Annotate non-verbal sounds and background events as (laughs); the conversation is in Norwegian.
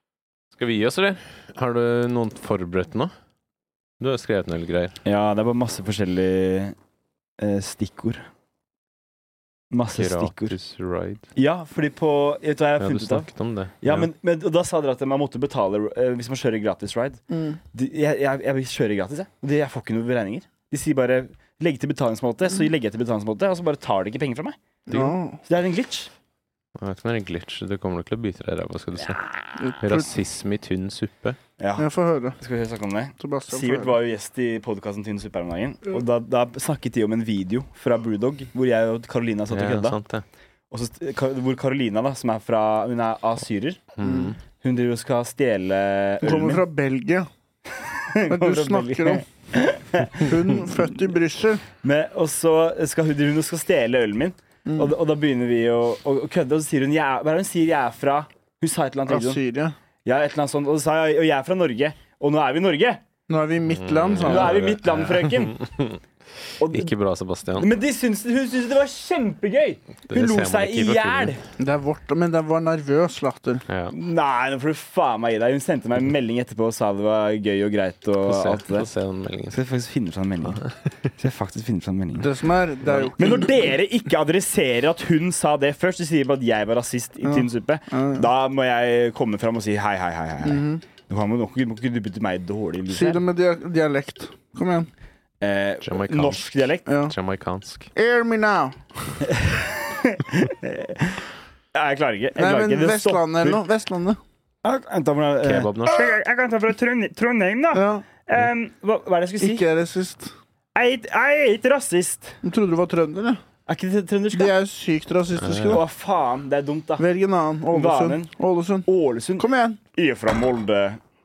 Skal vi gi oss, eller? Har du noen forberedt noe? Du har skrevet noen greier. Ja, det er bare masse forskjellige eh, stikkord. Masse stikkord. Gratis ride. Ja, fordi på Vet du hva jeg har Ja, du funnet ut av? snakket om det. Ja, men, men og da sa dere at man måtte betale eh, hvis man kjører gratis ride. Mm. De, jeg, jeg, jeg kjører gratis, jeg. De, jeg får ikke noen beregninger. De sier bare 'legg til betalingsmåte', så legger jeg til betalingsmåte, og så bare tar de ikke penger fra meg. Ja. Så det er en glitch. Det er ikke noe sånn glitch. Du kommer nok til å bite deg i ræva, skal du se. Jeg Rasisme i tynn suppe. Ja, får høre. Skal vi snakke om det? Sebastian Sånn får Sivert høre. var jo gjest i podkasten Tynn suppe her om dagen. Og da, da snakket de om en video fra Brewdog hvor jeg og Carolina satt og Ja, kødda. sant det. Og så, st- Ka- hvor Carolina, da, som er fra Hun er asyrer, Mm. hun driver og skal stjele Hun ølen kommer min. fra (laughs) Belgia. Men Kommer du fra snakker om Belgia. Hun født i Brussel. Men, og så skal hun, hun skal stjele ølen min, Mm. og, da- og da begynner vi å, å, å kødde. Og så sier hun jeg, er- Hva er det hun sier jeg er fra? Hun sa et eller Fra annet. sånn, Syria. Ja, et eller annet sånt. Og så sa jeg og jeg er fra Norge. Og nå er vi i Norge! Nå Mm. er vi i mitt land, sa Nå han. er vi i mitt land, (laughs) frøken! Og, Ikke bra, Sebastian. men de syns, hun syntes det var kjempegøy! Det Hun ser lo man seg ikke i på hjel! filmen. Det er vårt, men den var nervøs latter. Ja. Nei, nå får du faen meg gi deg. Hun sendte meg en melding etterpå og sa det var gøy og greit. og Få se, alt det få der. se den meldingen. Skal jeg faktisk finne fram meldingen? Skal jeg faktisk finne fram meldingen? Det som er, det er jo ikke Men når dere ikke adresserer at hun sa det først, og sier bare at jeg var rasist i Tynn suppe, da må jeg komme fram og si hei, hei, hei. hei. Mhm. Du kan- må nok- må ikke du putte meg dårlig i lys Si her. det med dia- dialekt. Kom igjen. Eh, Jamaicansk. norsk dialekt? Ja. Jamaicansk. Air me now! Nei, Jeg klarer ikke. Jeg Nei, klarer men ikke. Det Vestlandet eller noe. Vestlandet. stopper. Kebabnorsk. eh, Jeg kan ta fra Trondheim, da. Ja. hva, er det jeg skulle si? Ikke er rasist. Jeg er ikke rasist. Du trodde du var trønder, ja. Er ikke det trøndersk? De da? er jo sykt rasistiske. da. Å, faen. Det er dumt, da. Velg en annen. Ålesund. Ålesund. Ålesund. Kom igjen. Jeg er fra Molde.